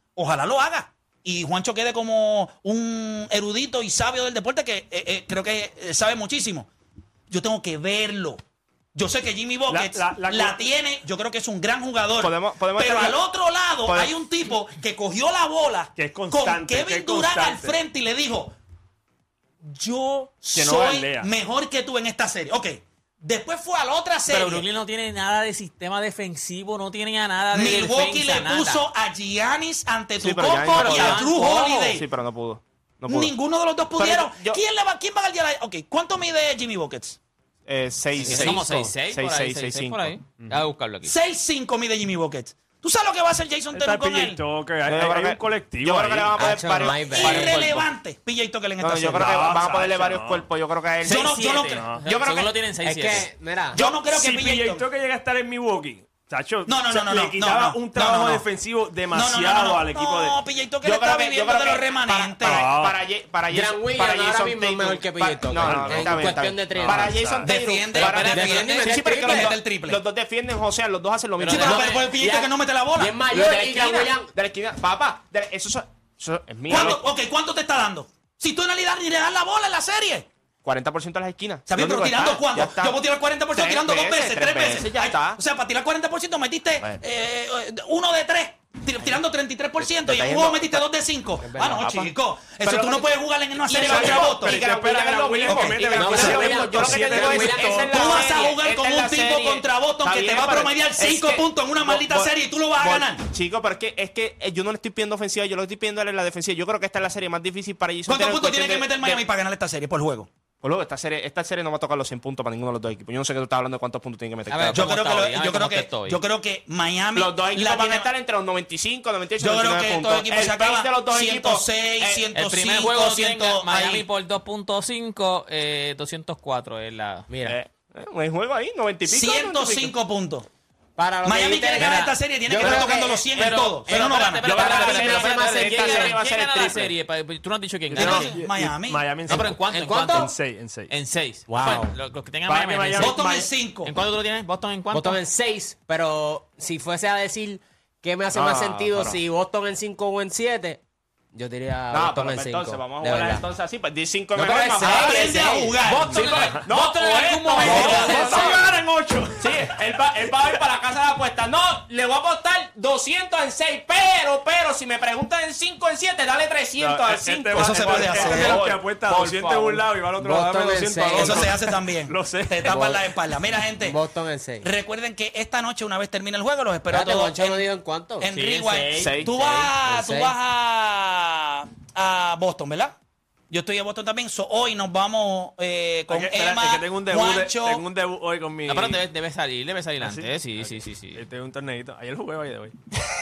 Ojalá lo haga. Y Juancho quede como un erudito y sabio del deporte que eh, eh, creo que eh, sabe muchísimo. Yo tengo que verlo. Yo sé que Jimmy Buckets la, La- la- la- tiene. Yo creo que es un gran jugador. Podemos- podemos pero estar- al otro lado podemos- hay un tipo que cogió la bola Que es con constante, que Kevin es Durant al constante. frente y le dijo, yo Que no soy galea. mejor que tú en esta serie. Ok, después fue a la otra Pero serie. Brooklyn no tiene nada de sistema defensivo, no tiene a nada de Milwaukee defensa, le nada. puso a Giannis ante tu Sí, pero Giannis no y a podía. Drew Holiday. Sí, pero no pudo. No pudo. Ninguno de los dos pudieron. yo- ¿Quién, le va, ¿Quién va a galdear ahí? Ok, ¿cuánto mide Jimmy Buckets? Eh, 6 Sí, Somos 6-6, por ahí, 6-6 por ahí. Voy a buscarlo aquí. 6'5 mide Jimmy Buckets. ¿Tú sabes lo que va a hacer Jason Está Taylor el con PJ él? Tucker, hay, Yo hay- creo hay que- un colectivo yo creo que ahí. le vamos a poner Acho, varios- my bad. varios cuerpos. Irrelevante PJ Tucker en esta No, serie. yo creo que No, van a ponerle Sacho, varios no. cuerpos. Yo creo que a él. Yo no- yo no 6-7. creo- yo creo Según que- lo tienen 6-7. Es que, mira, Yo no creo que si PJ PJ Tucker- Tucker llega a estar en Milwaukee, Sacho, No, no, o sea, no, no, no, le quitaba no, no, un trabajo no, no. defensivo demasiado No, no, no, no, al equipo de. No, PJ Tucker Yo está creo que- yo viviendo creo de los que para- remanentes. Para, para, No. Ye- para, Ye- Grant Williams para Ah. ahora Jason mismo es Tatum. mejor que Pa- PJ Tucker. No, no, En está bien, está cuestión bien. de tres Para rounds. Jason Tatum. Defiende, para pero Jason defiende, Tatum. mete Sí, el pero que triple, los mete el dos- triple. Los dos defienden, o sea, los dos hacen lo mismo. Sí, pero No, pero fue el PJ ya- que no mete la bola. Y es más, Lo yo de de la esquina. esquina, de la esquina. Papá, de la- eso, son- eso es mío. ¿Cuánto, ok, ¿cuánto te está dando? Si tú en realidad ni le das la bola en la serie. 40% a las esquinas. ¿Sabes? Lo Pero único que tirando pues está, cuándo? ya está. Yo puedo tirar 40% Tres tirando dos veces, tres veces. Ya Ay, está. O sea, para tirar 40% metiste Bueno. eh, eh, uno de tres. tir- Tirando 33% y en un yendo- juego metiste dos de cinco. Ah, no, papá. chico. Eso Pero- tú no puedes jugar en una serie Pero- contra Boston. Pero Y te Gran espera Williams Gran lo Williams que mismo. mete Y Gran 27 Williams, yo lo que te puntos, digo es- 7 esa es la Tú vas a serie, jugar esta con es la un tipo serie. contra Boston Está que te bien, va a pero promediar es cinco que- puntos en una bo- maldita bo- serie y tú lo vas a bo- ganar. Chico, pero es que, es que eh, yo no le estoy pidiendo ofensiva, yo lo estoy pidiendo en la defensiva. Yo creo que esta es la serie más difícil para ellos. ¿Cuántos puntos tiene que meter Miami para ganar esta serie por juego? Pues luego, esta serie, esta serie no va a tocar los 100 puntos para ninguno de los dos equipos. Yo no sé qué tú estás hablando de cuántos puntos tiene que meter. A ver, cada Yo ¿Cómo creo, que está lo- hoy? Ay, yo, creo ¿cómo que, está hoy? yo creo que Miami. Los dos equipos la van a tiene- estar entre los 95, 98 y Yo creo 99 que puntos. estos equipos El se pace de acaban los dos 106, equipos, eh, 100. El primer 105, juego 100, tenga Miami ahí. por 2.5, eh, 204 es la... mira, eh, eh, un juego ahí, 90 y pico. 95. 105 puntos. para lo que Miami dijiste, quiere ganar mira, esta serie, tiene yo que estar creo tocando los 100 en pero- todo. Pero no gana. espérate, espérate, Yo creo que espérate, la primera semana espérate, espérate, espérate, se ¿quién llega gana el la triple. serie? Pa- pa- Tú no has dicho quién gana. Entonces, Miami. Miami en No, pero ¿en seis. cuánto? ¿En cuánto? En seis, en seis. En 6. Wow. los que tengan Para Miami. que en Miami- seis. Boston en Miami- 5. ¿En cuánto tú lo tienes? ¿Boston en cuánto? Boston en 6, pero si fuese a decir qué me hace más Ah, sentido pero- si Boston en 5 o en 7, yo diría No, Boston pero en pues, 5. entonces vamos a jugar entonces así. Pues, di 5 No, en pero el es más. seis. Aprende a jugar. Boston, Sí, en- no, Boston en o algún esto, momento. o va a esto. hacer- en 8. Sí, él va, él va a ir para la casa de apuestas. No, le voy a apostar 200 en 6, pero, pero, si me preguntan en 5 en 7, dale 300 al 5. Eso se puede hacer. Este es el que apuesta Por 200 en favor. un lado y va al otro Boston lado. dame en 200 al seis. Eso otro. se hace también. Lo sé. Te tapan la espalda. Mira, gente. Boston en 6. Recuerden que esta noche, una vez termine el juego, los espero a Espérate, todos. Goncho no En, dijo en cuánto. en Sí, en Rewind. seis. Tú Seis, vas, en tú seis. vas a, a Boston, ¿verdad? Yo estoy a Boston también. So, hoy nos vamos eh, con Es que, espera, Emma, es que tengo un debut, de- Juancho. tengo un debut hoy con mi... No, pero debe, debe salir, debe salir ¿Ah, sí? antes. Sí, Ok. sí, sí, sí. Eh, Tengo un torneito. Ayer jugué, hoy de hoy.